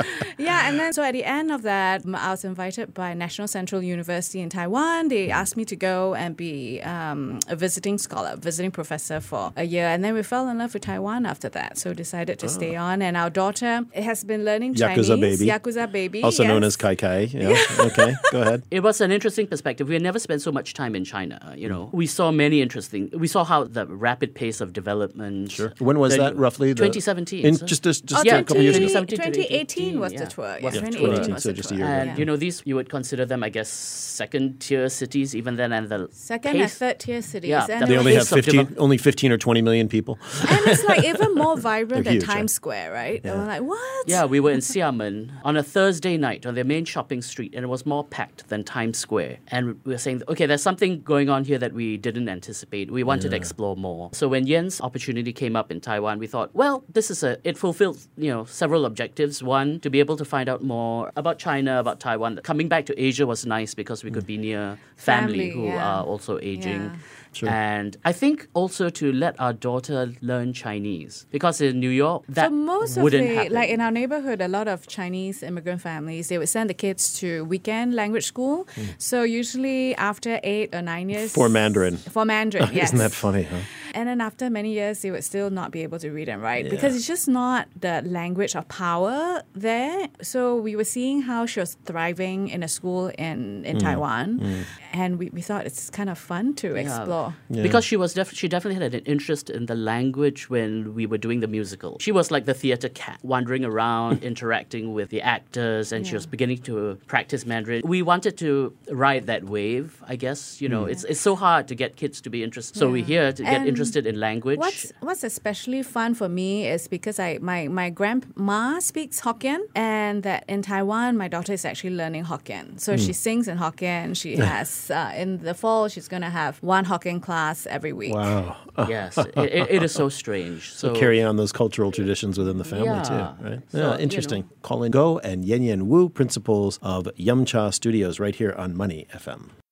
Yeah, and then so at the end of that, m- I was invited by National Central University in Taiwan. They Mm. asked me to go and be um, a visiting scholar, visiting professor for a year, and then we fell in love with Taiwan after that. So decided to stay on, and our daughter has been learning Chinese, Ah. Yakuza baby. Yakuza baby, Also known yes. as Kai Kai. Yeah. okay, go ahead. it was an interesting perspective. We had never spent so much time in China. You know, we saw many interesting. We saw how the rapid pace of development. Sure. When was that roughly? The, 2017. In so- just just, just Oh, a couple years ago. 2017 to 2018 was the 2018, tour. yeah. Yeah, Yeah, 2018 was so the just a tour. year And yeah. you know, these you would consider them, I guess, second tier cities. Even then, and the Second and pace, third tier cities. Yeah, and that- They only have Pace of 15, develop- only 15 or 20 million people. and it's like even more vibrant They're than huge, Times right? Square, right? And I'm like, what? Yeah, we were in Xiamen on a Thursday night on their main shopping street, and it was more packed than Times Square. And we were saying, okay, there's something going on here that we didn't anticipate. We wanted to explore more. So when Yen's opportunity came up in Taiwan, we thought, well, this is a it fulfilled you know several objectives. One, to be able to find out more about China, about Taiwan. Coming back to Asia was nice because we could be near Family, family, who yeah. are also aging. Yeah. And I think also to let our daughter learn Chinese because in New York that So most of wouldn't the happen. like in our neighborhood, a lot of Chinese immigrant families they would send the kids to weekend language school. So usually after eight or nine years, Hmm. For Mandarin. for Mandarin, yes. Isn't that funny, huh? And then after many years, they would still not be able to read and write because it's just not the language of power there. So we were seeing how she was thriving in a school in in Hmm. Taiwan, and we, we thought it's kind of fun to Yeah. explore. Because she was def- she definitely had an interest in the language when we were doing the musical. She was like the theater cat, wandering around, interacting with the actors, and she was beginning to practice Mandarin. We wanted to ride that wave, I guess. You know, it's it's so hard to get kids to be interested. So we're here to get And interested in language. What's what's especially fun for me is because I my my grandma speaks Hokkien and that in Taiwan my daughter is actually learning Hokkien. So she sings in Hokkien. She has uh, in the fall she's going to have one Hokkien class every week. Wow. yes, it, it- it is so strange. So, Carrying on those cultural traditions within the family, Yeah. too, right? So, yeah, you interesting. Colin Go and Yen Yen Wu, principals of Yumcha Studios, right here on Money FM.